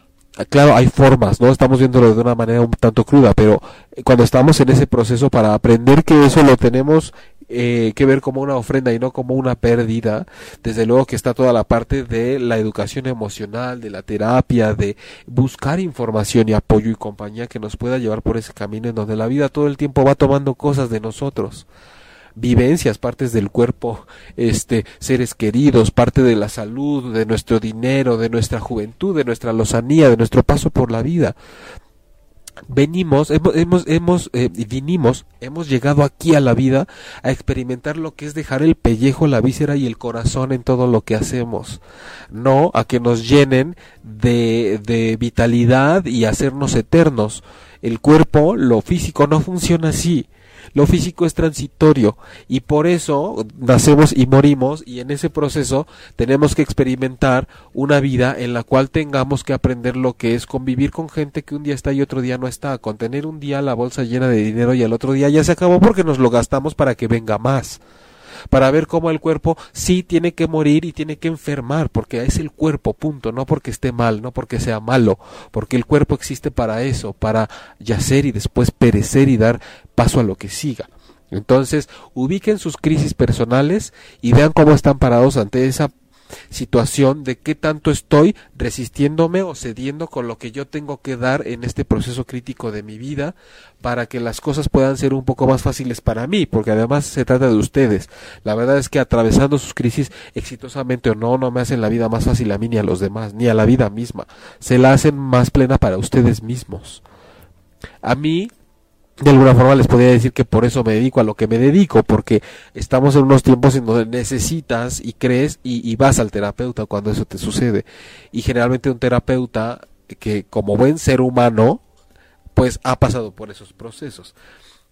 claro, hay formas, ¿no? Estamos viéndolo de una manera un tanto cruda, pero cuando estamos en ese proceso para aprender que eso lo tenemos eh, que ver como una ofrenda y no como una pérdida, desde luego que está toda la parte de la educación emocional, de la terapia, de buscar información y apoyo y compañía que nos pueda llevar por ese camino en donde la vida todo el tiempo va tomando cosas de nosotros. Vivencias, partes del cuerpo, este, seres queridos, parte de la salud, de nuestro dinero, de nuestra juventud, de nuestra lozanía, de nuestro paso por la vida venimos, hemos, hemos, hemos eh, vinimos, hemos llegado aquí a la vida a experimentar lo que es dejar el pellejo, la víscera y el corazón en todo lo que hacemos, no a que nos llenen de, de vitalidad y hacernos eternos. El cuerpo, lo físico no funciona así. Lo físico es transitorio y por eso nacemos y morimos y en ese proceso tenemos que experimentar una vida en la cual tengamos que aprender lo que es convivir con gente que un día está y otro día no está, con tener un día la bolsa llena de dinero y al otro día ya se acabó porque nos lo gastamos para que venga más para ver cómo el cuerpo sí tiene que morir y tiene que enfermar, porque es el cuerpo, punto, no porque esté mal, no porque sea malo, porque el cuerpo existe para eso, para yacer y después perecer y dar paso a lo que siga. Entonces, ubiquen sus crisis personales y vean cómo están parados ante esa situación de qué tanto estoy resistiéndome o cediendo con lo que yo tengo que dar en este proceso crítico de mi vida para que las cosas puedan ser un poco más fáciles para mí, porque además se trata de ustedes. La verdad es que atravesando sus crisis exitosamente o no, no me hacen la vida más fácil a mí ni a los demás, ni a la vida misma. Se la hacen más plena para ustedes mismos. A mí de alguna forma les podría decir que por eso me dedico a lo que me dedico, porque estamos en unos tiempos en donde necesitas y crees y, vas al terapeuta cuando eso te sucede. Y generalmente un terapeuta que como buen ser humano, pues ha pasado por esos procesos.